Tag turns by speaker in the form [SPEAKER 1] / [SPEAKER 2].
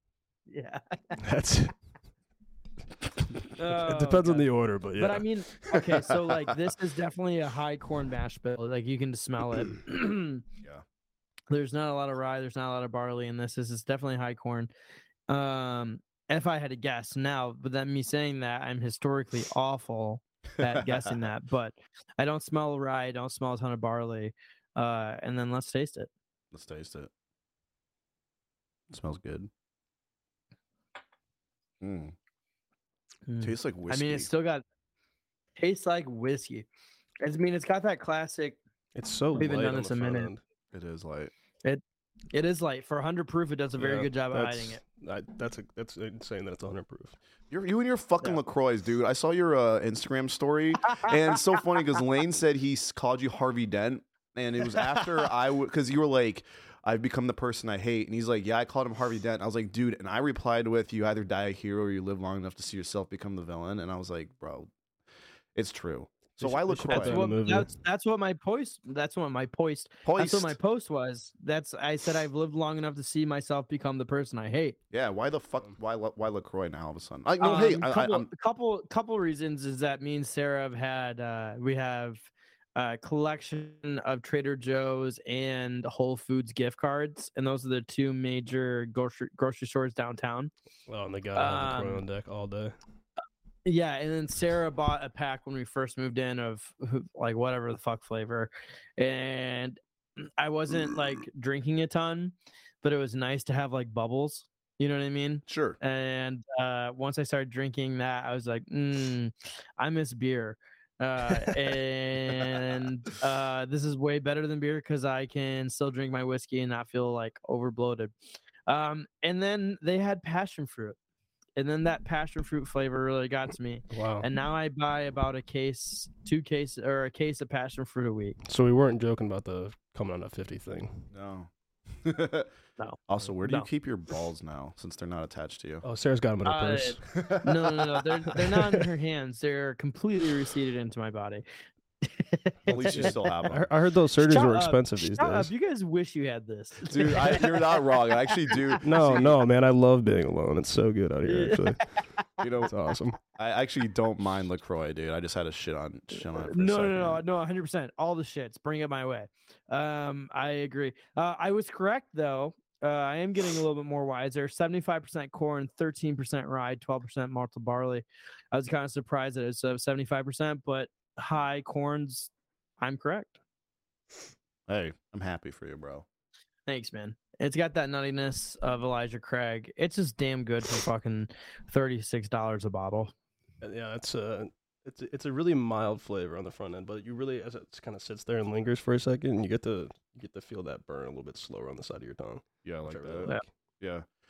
[SPEAKER 1] Yeah.
[SPEAKER 2] That's
[SPEAKER 1] Oh,
[SPEAKER 2] it depends on
[SPEAKER 1] God.
[SPEAKER 2] the order, but yeah.
[SPEAKER 1] But I mean, okay, so like this is definitely a high corn mash bill. Like you can just smell it. yeah. There's not a lot of rye. There's not a lot of barley in this. This is definitely high corn. Um, if I had to guess now, but then me saying that I'm historically awful at guessing that. But I don't smell rye. I don't smell a ton of barley. Uh, and then let's taste it.
[SPEAKER 3] Let's taste it. it smells good. Mm.
[SPEAKER 1] Mm.
[SPEAKER 3] Tastes like
[SPEAKER 1] I
[SPEAKER 3] whiskey.
[SPEAKER 1] mean, it's still got tastes like whiskey. I mean, it's got that classic.
[SPEAKER 2] it's so
[SPEAKER 1] We've been
[SPEAKER 2] light
[SPEAKER 1] doing
[SPEAKER 2] on
[SPEAKER 1] this
[SPEAKER 2] the
[SPEAKER 1] a
[SPEAKER 2] front
[SPEAKER 1] minute.
[SPEAKER 2] end.
[SPEAKER 3] It is like
[SPEAKER 1] It is light for 100 proof. It does a very
[SPEAKER 2] Yeah,
[SPEAKER 1] good job of
[SPEAKER 2] that's-
[SPEAKER 1] hiding it.
[SPEAKER 2] I, that's a, that's insane that it's 100 proof.
[SPEAKER 3] you're, you and your fucking
[SPEAKER 2] Yeah.
[SPEAKER 3] Lacroix, dude. I saw your uh, Instagram story, and it's so funny because Lane said he s- called you Harvey Dent, and it was after I because you were like, "I've become the person I hate," and he's like, "Yeah, I called him Harvey Dent." I was like, "Dude," and I replied with, "You either die a hero or you live long enough to see yourself become the villain," and I was like, "Bro, it's true." So
[SPEAKER 2] They
[SPEAKER 3] why
[SPEAKER 2] should- they should
[SPEAKER 3] Lacroix?
[SPEAKER 2] put
[SPEAKER 1] That's
[SPEAKER 2] Right.
[SPEAKER 1] what,
[SPEAKER 2] Movie.
[SPEAKER 1] that's, that's what my post. That's what my post. That's what
[SPEAKER 3] Hoist.
[SPEAKER 1] my post was. That's I said I've lived long enough to see myself become the person I hate.
[SPEAKER 3] Yeah, why the fuck? Why La- why Lacroix now all of a sudden? I, no, Oh, hey,
[SPEAKER 1] Um,
[SPEAKER 3] I, I,
[SPEAKER 1] couple,
[SPEAKER 3] I'm,
[SPEAKER 1] couple couple reasons is that me and Sarah have had uh, we have a collection of Trader Joe's and Whole Foods gift cards, and those are the two major grocery grocery stores downtown.
[SPEAKER 2] Oh, and they got all the
[SPEAKER 1] Um,
[SPEAKER 2] Croy on deck all day.
[SPEAKER 1] Yeah, and then Sarah bought a pack when we first moved in of who- like whatever the fuck flavor, and I wasn't like drinking a ton, but it was nice to have like bubbles. You know what I mean?
[SPEAKER 3] sure.
[SPEAKER 1] And uh, once I started drinking that, I was like, mm, I miss beer, uh, and uh, this is way better than beer because I can still drink my whiskey and not feel like overbloated. Um, and then they had passion fruit. And then that passion fruit flavor really got to me
[SPEAKER 2] Wow.
[SPEAKER 1] and now I buy about a case, two case, or a case of passion fruit a week.
[SPEAKER 2] so we weren't joking about the coming on a 50 thing.
[SPEAKER 3] No.
[SPEAKER 1] No.
[SPEAKER 3] Also, where do
[SPEAKER 1] No.
[SPEAKER 3] you keep your balls now since they're not attached to you?
[SPEAKER 2] Oh, Sarah's got him in her
[SPEAKER 1] Uh,
[SPEAKER 2] purse.
[SPEAKER 1] No, no, no, no, they're they're not in her hands. They're completely receded into my body.
[SPEAKER 3] At least you still have
[SPEAKER 2] I,
[SPEAKER 3] them.
[SPEAKER 2] he- I heard those surgeries
[SPEAKER 1] Shut
[SPEAKER 2] were
[SPEAKER 1] up,
[SPEAKER 2] expensive these
[SPEAKER 1] shut up,
[SPEAKER 2] days.
[SPEAKER 1] You guys wish you had this,
[SPEAKER 3] Dude, I, you're not wrong. I actually do.
[SPEAKER 2] No, no, man. I love being alone. It's so good out here,
[SPEAKER 1] Yeah.
[SPEAKER 2] actually.
[SPEAKER 3] You know,
[SPEAKER 2] It's awesome.
[SPEAKER 3] I actually don't mind Lacroix, dude. I just had a shit on shit on. it for a
[SPEAKER 1] no,
[SPEAKER 3] second.
[SPEAKER 1] no, no, no, 100. percent All the shits. Bring it my way. Um, I agree. Uh, I was correct though. Uh, I am getting a little bit more wiser. 75% corn, 13% rye, 12% malted barley. I was kind of surprised that it's uh, 75%, but high corns. I'm correct.
[SPEAKER 3] Hey, I'm happy for you, bro.
[SPEAKER 1] Thanks, man. It's got that nuttiness of Elijah Craig. It's just damn good for fucking $36 a bottle.
[SPEAKER 2] Uh, Yeah, it's a it's a- it's a really mild flavor on the front end, but you really as it kind of sits there and lingers for a second, and you get to you get to feel that burn a little bit slower on the side of your tongue.
[SPEAKER 3] Yeah, I like
[SPEAKER 2] which I really
[SPEAKER 3] that.
[SPEAKER 1] Yeah.
[SPEAKER 3] Yeah.
[SPEAKER 2] like.